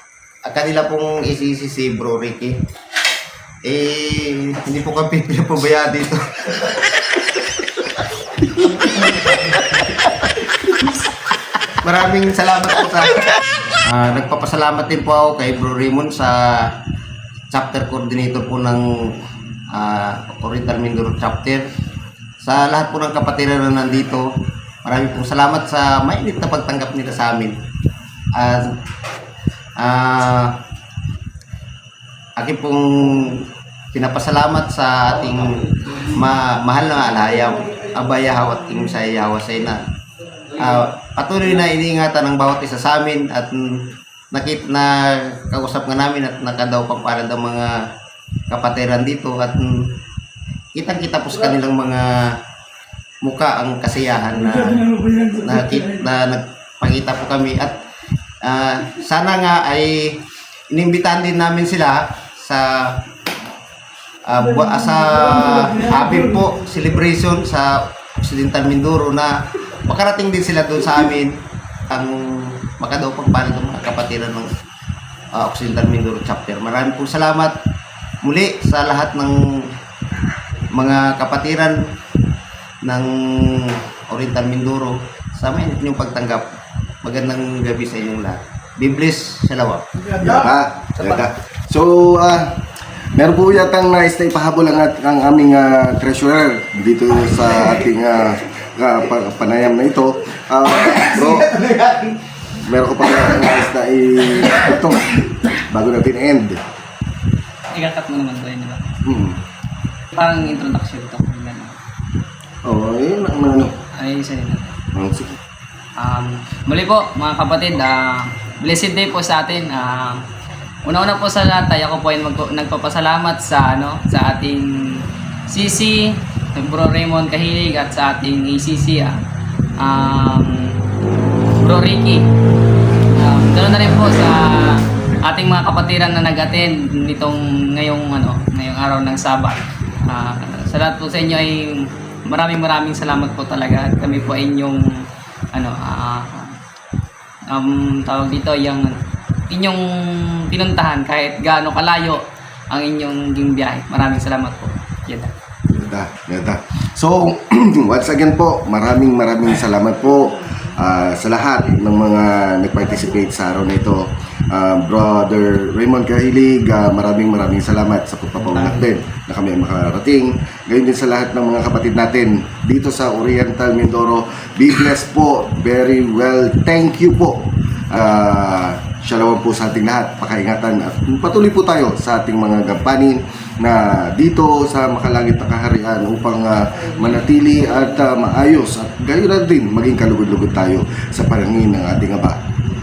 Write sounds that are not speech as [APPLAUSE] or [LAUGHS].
ah, kanila pong isisi si Bro Ricky. Eh, hindi po kami [LAUGHS] pinapabayaan dito. Maraming salamat po sa Ah, nagpapasalamat din po ako kay Bro Raymond sa chapter coordinator po ng ah, Oriental Mindoro chapter. Sa lahat po ng kapatiran na nandito, maraming pong salamat sa mainit na pagtanggap nila sa amin. At ah akin pong pinapasalamat sa ating ma- mahal na alaya, abayahaw at king sayayawa sa ina. Ah, patuloy na iniingatan ng bawat isa sa amin at nakit na kausap nga namin at nakadaw pang para ng mga kapatiran dito at mm, kitang-kita po sa kanilang mga muka ang kasiyahan na nakit na nagpakita po kami. At ah, sana nga ay inimbitahan din namin sila sa ah, sa amin po celebration sa Occidental Mindoro na makarating din sila doon sa amin. Ang makadaw pagpala ng mga kapatiran ng ah, Occidental Mindoro chapter. Maraming pong salamat muli sa lahat ng mga kapatiran ng Oriental Mindoro sa mainit niyong pagtanggap. Magandang gabi sa inyong lahat. Be blessed sa lawak. Yata, yata. So, ah, meron po yatang nais na ipahabol ang, ang aming ah, treasurer dito sa [LAUGHS] ating ah, pa- panayam na ito. Ah, bro, [LAUGHS] meron ko pa nais na i-ito bago natin end. Ikakat mo naman to yun, di ba? Hmm. Parang introduction to. Ganun. Oh, yun ang ano. Ay, isa yun. Ang sige. Um, muli po mga kapatid, ah, blessed day po sa atin. Ah, una-una po sa lahat ay ako po ay magpo- nagpapasalamat sa ano sa ating CC, Bro Raymond Kahilig at sa ating ACC, ah, um, Bro Ricky. Um, na rin po sa ating mga kapatiran na nag-attend nitong ngayong ano, ngayong araw ng Sabat. Ah, sa lahat po sa inyo ay maraming maraming salamat po talaga at kami po ay inyong ano ah um, tawag dito yung inyong pinuntahan kahit gaano kalayo ang inyong ging biyahe. Maraming salamat po. Yan. Ganda, ganda. So, [CLEARS THROAT] once again po, maraming maraming salamat po ah, sa lahat ng mga nag-participate sa araw na ito. Ah, Brother Raymond Kahilig, ah, maraming maraming salamat sa pagpapaunlak din na kami ay makarating. Gayon din sa lahat ng mga kapatid natin dito sa Oriental Mindoro. Be blessed po. Very well. Thank you po. Ah, Shalom po sa ating lahat, pakaingatan at patuloy po tayo sa ating mga gampanin na dito sa makalangit na kaharian upang ah, manatili at ah, maayos at gayon na din maging kalugod-lugod tayo sa panangin ng ating Aba.